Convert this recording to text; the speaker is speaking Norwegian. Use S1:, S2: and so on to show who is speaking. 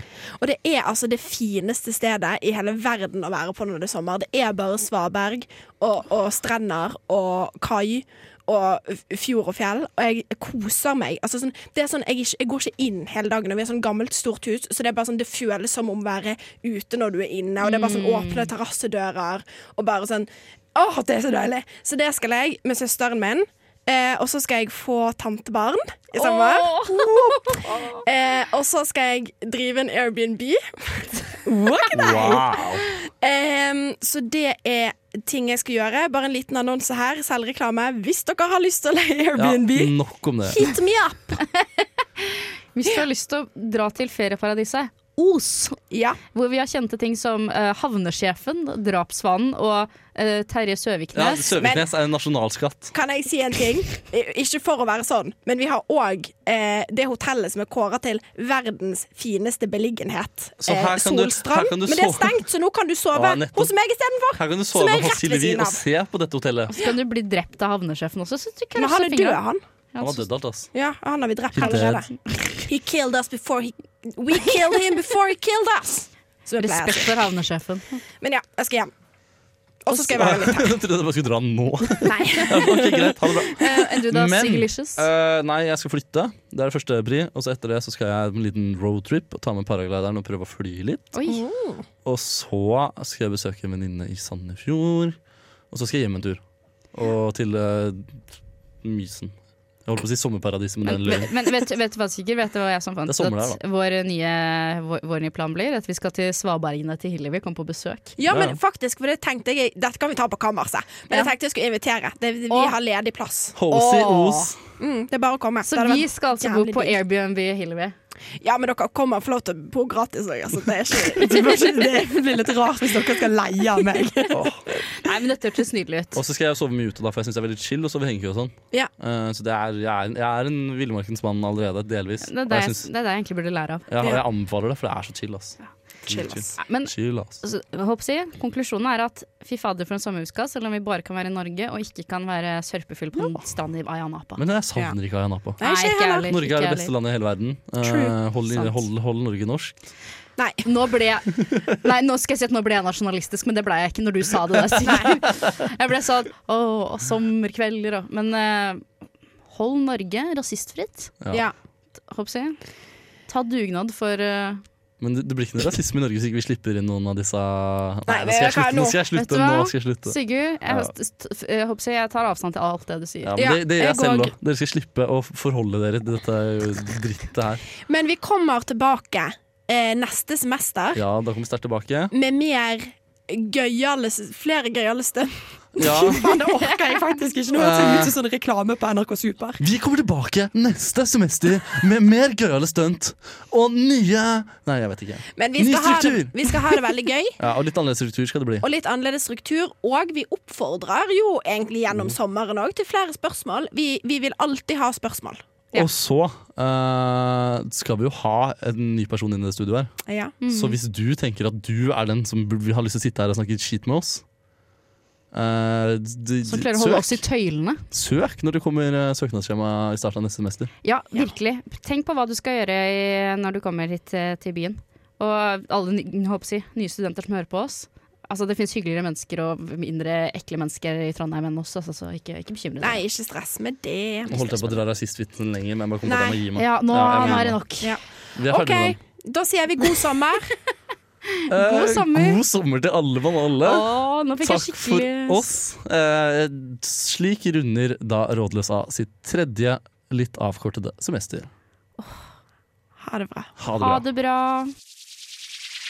S1: og det er altså det fineste stedet i hele verden å være på når det er sommer. Det er bare svaberg og, og strender og kai og f- fjord og fjell, og jeg koser meg. Altså, sånn, det er sånn, jeg, ikke, jeg går ikke inn hele dagen, og vi har sånn gammelt, stort hus, så det er bare sånn, det føles som om å være ute når du er inne, og det er bare sånn åpne terrassedører, og bare sånn Åh, det er så deilig! Så det skal jeg med søsteren min. Eh, og så skal jeg få tantebarn i sommer. Eh, og så skal jeg drive en Airbnb.
S2: Wow.
S1: Em, Ehm, så det er ting jeg skal gjøre. Bare en liten annonse her. Selvreklame. Hvis dere har lyst til å leie
S2: Ja, Mm.
S1: Airbnb,
S2: nok om det.
S1: hit me up!
S3: Hvis du har lyst til å dra til ferieparadiset Os,
S1: Ja.
S3: hvor vi har kjente ting som eh, Havnesjefen, Drapsvanen og eh, Terje
S2: Ja,
S3: Søviknes.
S2: Søviknes er en nasjonalskatt.
S1: Kan jeg si en ting? I- Ikke for å være sånn, men vi har òg eh, det hotellet som er kåra til verdens fineste beliggenhet.
S2: Så her kan du- her
S1: Solstrand.
S2: kan du
S1: men det er
S2: sove-
S1: stengt, så nå kan du sove
S2: Ja, nettopp.
S1: hos meg istedenfor.
S2: Her kan du
S1: Som
S2: sove på
S1: er rett ved
S2: Silvi
S1: siden av.
S2: og se på dette hotellet.
S3: Så kan du bli drept av havnesjefen også. Så du kan
S1: Men han er
S3: krysse
S1: død,
S3: fingrene.
S1: han.
S3: Ja,
S2: Han var
S3: så-
S2: dødd alt, ass.
S1: Ja, han har vi drept
S2: He's
S1: allerede. He killed us before he We killed him before he killed us! Så det pleier jeg å
S3: Respekt
S1: si.
S3: for havnesjefen.
S1: Men ja, jeg skal hjem. Og så skal jeg være
S2: Jeg
S1: litt her.
S2: trodde jeg bare skulle dra nå.
S1: Nei.
S2: Ja, ok, greit, ha det bra.
S3: Eh, Enn du da, Siglicious?
S2: eh, nei, jeg skal flytte. Det er det første pri. Og så etter det så skal jeg en liten roadtrip og ta med paraglideren og prøve å fly litt.
S3: Oi.
S2: Og så skal jeg besøke en venninne i Sandefjord. Og så skal jeg hjem en tur. Og til eh, Mysen. Jeg holdt på å si sommerparadiset, men det er
S3: Men,
S2: en løgn.
S3: men vet, vet du hva, Sigurd? Vet du hva jeg som fant
S2: Det er sommer der,
S3: at vår nye, vår, vår nye plan blir? At vi skal til svabergene til Hillevi, komme på besøk.
S1: Ja,
S2: Ja.
S1: men faktisk, for det tenkte jeg Dette kan vi ta på kammerset. Men jeg tenkte jeg skulle invitere. Det, vi
S3: Åh.
S1: har ledig plass.
S2: Hosey
S3: Åh.
S2: Os.
S1: Mm, det er bare å komme.
S3: Så
S1: Det hadde
S3: vi
S1: vært
S3: skal altså bo
S1: jævlig
S3: på
S1: digg.
S3: Airbnb Hillevi.
S1: Ja, men dere kommer og får lov til å bo gratis òg. Altså, det er ikke
S4: Det blir, ikke, det blir litt rart hvis dere skal leie meg.
S3: Nei, men dette hørtes nydelig ut.
S2: Og så skal jeg sove mye ute, da, for jeg syns det er veldig chill å sove i hengekøye og sånn.
S1: Ja.
S2: Eh, så det er, jeg, er, jeg er en villmarkens mann allerede, delvis.
S3: Det er
S2: Og
S3: det
S2: jeg,
S3: jeg,
S2: synes-
S3: det er det jeg egentlig burde lære av.
S2: ja, og jeg anbefaler det, for det er så chill, ass.
S1: chill. ass.
S3: Men
S2: Chill, ass.
S3: altså, hva håper jeg å si, konklusjonen er at fy fader for en sommerhuska, selv om vi bare kan være i Norge og ikke kan være sørpefyll på en strand i Ayanapa.
S2: Men jeg savner ikke Ayia Napa.
S1: Nei, ikke jeg heller.
S3: heller,
S2: Norge er
S3: ikke
S2: det beste
S3: heller.
S2: landet i hele verden. Eh,
S1: True.
S2: hold,
S3: Sant.
S2: hold, hold Norge norsk.
S1: Nei.
S3: Nå ble jeg Nei, nå skal jeg si at nå ble jeg nasjonalistisk, men det ble jeg ikke når du sa det. Der, Sigurd. jeg ble sånn Å, sommerkvelder og Men eh, hold Norge rasistfritt,
S2: Ja.
S1: Ja.
S3: håper jeg. Ta dugnad for eh,
S2: Men det, det blir ikke noe rasisme i Norge hvis ikke vi slipper inn noen av disse Nei,
S1: Nei,
S2: nå skal jeg
S1: det kan
S2: slutte. Nå skal jeg slutte.
S3: Vet du
S1: jeg nå.
S3: hva?
S2: Nå skal jeg slutte.
S3: Sigurd, jeg,
S2: Ja.
S3: st- f- jeg håper jeg tar avstand til alt det du sier.
S2: Ja, men
S1: Ja,
S2: det, det gjør
S1: jeg
S2: jeg selv
S1: går-
S2: òg. Dere skal slippe å forholde dere til dette drittet her.
S1: Men vi kommer tilbake eh, neste semester
S2: Ja, da kommer vi sterkt tilbake.
S1: med mer gøyale Flere gøyale stunt.
S2: Ja,
S4: Men det orker jeg faktisk ikke. Nå høres jeg ut som sånn reklame på NRK Super.
S2: Vi kommer tilbake neste semester med mer gøyale stunt og nye Nei, jeg vet ikke.
S1: Men vi
S2: Ny
S1: skal, ha det,
S2: struktur.
S1: vi skal ha det veldig gøy,
S2: Ja, og litt annerledes struktur skal det bli.
S1: og litt annerledes struktur. Og vi oppfordrer jo egentlig gjennom sommeren òg til flere spørsmål. Vi, vi vil alltid ha spørsmål.
S2: Og så eh, skal vi jo ha en ny person inn i det studioet her.
S1: Ja.
S3: Mhm.
S2: Så hvis du tenker at du er den som burde- har lyst til å sitte her og snakke skit med oss eh, d-
S3: Som
S2: d-
S3: klarer å holde oss i tøylene.
S2: søk når det kommer eh, søknadsskjema i starten av neste semester.
S3: Ja, virkelig. Tenk på hva du skal gjøre i, når du kommer hit eh, til byen. Og alle ny- jeg håper å si, nye studenter som hører på oss. Altså, det fins hyggeligere mennesker og mindre ekle mennesker i Trondheim enn oss, altså, så ikke, ikke bekymre deg.
S1: Nei, ikke stress med det.
S2: Nå holdt jeg på å dra rasistvitsen lenger, men jeg bare kom på
S1: Nei.
S2: at jeg må gi meg.
S3: Ja, nå,
S2: Ja, jeg
S3: nå
S2: må
S3: er
S2: gi
S3: det
S2: meg.
S3: nok.
S1: Ja.
S2: Vi er
S1: OK,
S2: ferdige med
S1: da sier vi god sommer.
S2: den. Eh,
S3: god sommer.
S2: God sommer til alle mann og alle.
S3: Å, nå fikk jeg
S2: Takk for
S3: skikkelig
S2: oss. Eh, slik runder da Rådløs A sitt tredje litt avkortede semester.
S1: Ha det bra.
S2: Ha det
S3: Ha
S2: bra.
S3: det bra.